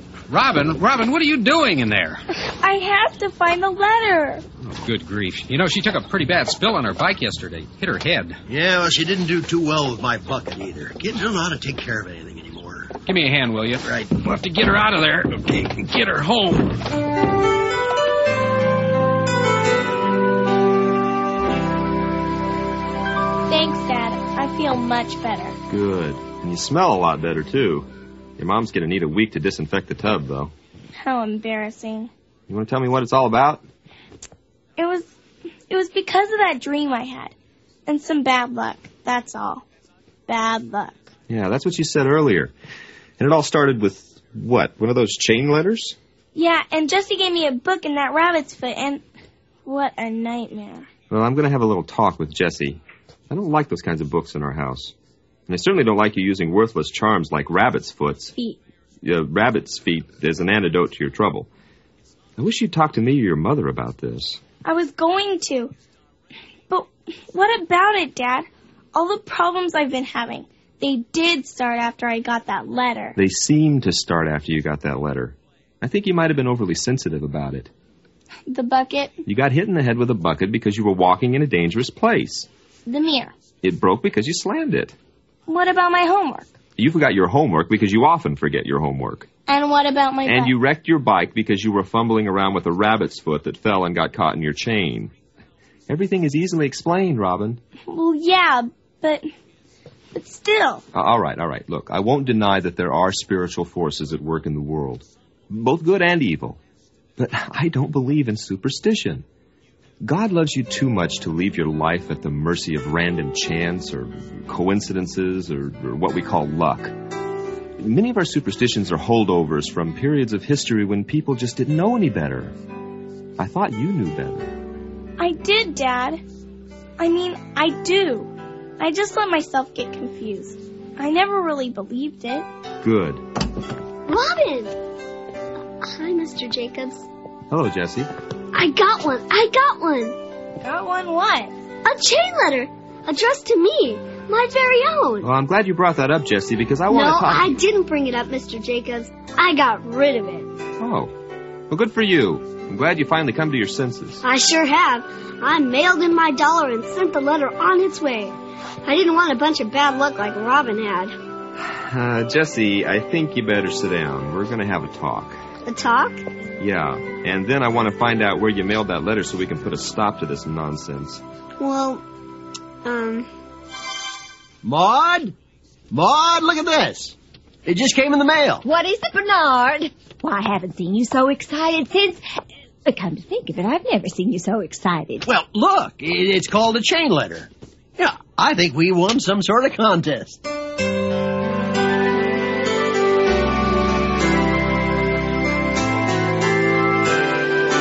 Robin, Robin, what are you doing in there? I have to find the letter. Good grief. You know, she took a pretty bad spill on her bike yesterday. Hit her head. Yeah, well, she didn't do too well with my bucket either. Kids don't know how to take care of anything anymore. Give me a hand, will you? Right. We'll have to get her out of there. Okay, get her home. Thanks, Dad. I feel much better. Good. And you smell a lot better, too. Your mom's going to need a week to disinfect the tub, though. How embarrassing. You want to tell me what it's all about? It was it was because of that dream I had. And some bad luck, that's all. Bad luck. Yeah, that's what you said earlier. And it all started with what? One of those chain letters? Yeah, and Jesse gave me a book in that rabbit's foot and what a nightmare. Well, I'm going to have a little talk with Jesse. I don't like those kinds of books in our house. And I certainly don't like you using worthless charms like rabbit's foots. Feet. Uh, rabbit's feet is an antidote to your trouble. I wish you'd talk to me or your mother about this. I was going to. But what about it, Dad? All the problems I've been having. They did start after I got that letter. They seemed to start after you got that letter. I think you might have been overly sensitive about it. The bucket, You got hit in the head with a bucket because you were walking in a dangerous place. the mirror. It broke because you slammed it. What about my homework? You forgot your homework because you often forget your homework. And what about my and butt? you wrecked your bike because you were fumbling around with a rabbit's foot that fell and got caught in your chain. Everything is easily explained, Robin. Well, yeah, but but still. Uh, all right, all right. Look, I won't deny that there are spiritual forces at work in the world, both good and evil. But I don't believe in superstition. God loves you too much to leave your life at the mercy of random chance or coincidences or, or what we call luck. Many of our superstitions are holdovers from periods of history when people just didn't know any better. I thought you knew better. I did, Dad. I mean, I do. I just let myself get confused. I never really believed it. Good. Robin! Hi, Mr. Jacobs. Hello, Jesse. I got one. I got one. Got one what? A chain letter addressed to me, my very own. Well, I'm glad you brought that up, Jesse, because I want no, to talk. I didn't bring it up, Mr. Jacobs. I got rid of it. Oh. Well, good for you. I'm glad you finally come to your senses. I sure have. I mailed in my dollar and sent the letter on its way. I didn't want a bunch of bad luck like Robin had. Uh, Jesse, I think you better sit down. We're going to have a talk. A talk? Yeah, and then I want to find out where you mailed that letter so we can put a stop to this nonsense. Well, um, Maud? Maud, look at this. It just came in the mail. What is it, Bernard? Why, I haven't seen you so excited since. uh, Come to think of it, I've never seen you so excited. Well, look, it, it's called a chain letter. Yeah, I think we won some sort of contest.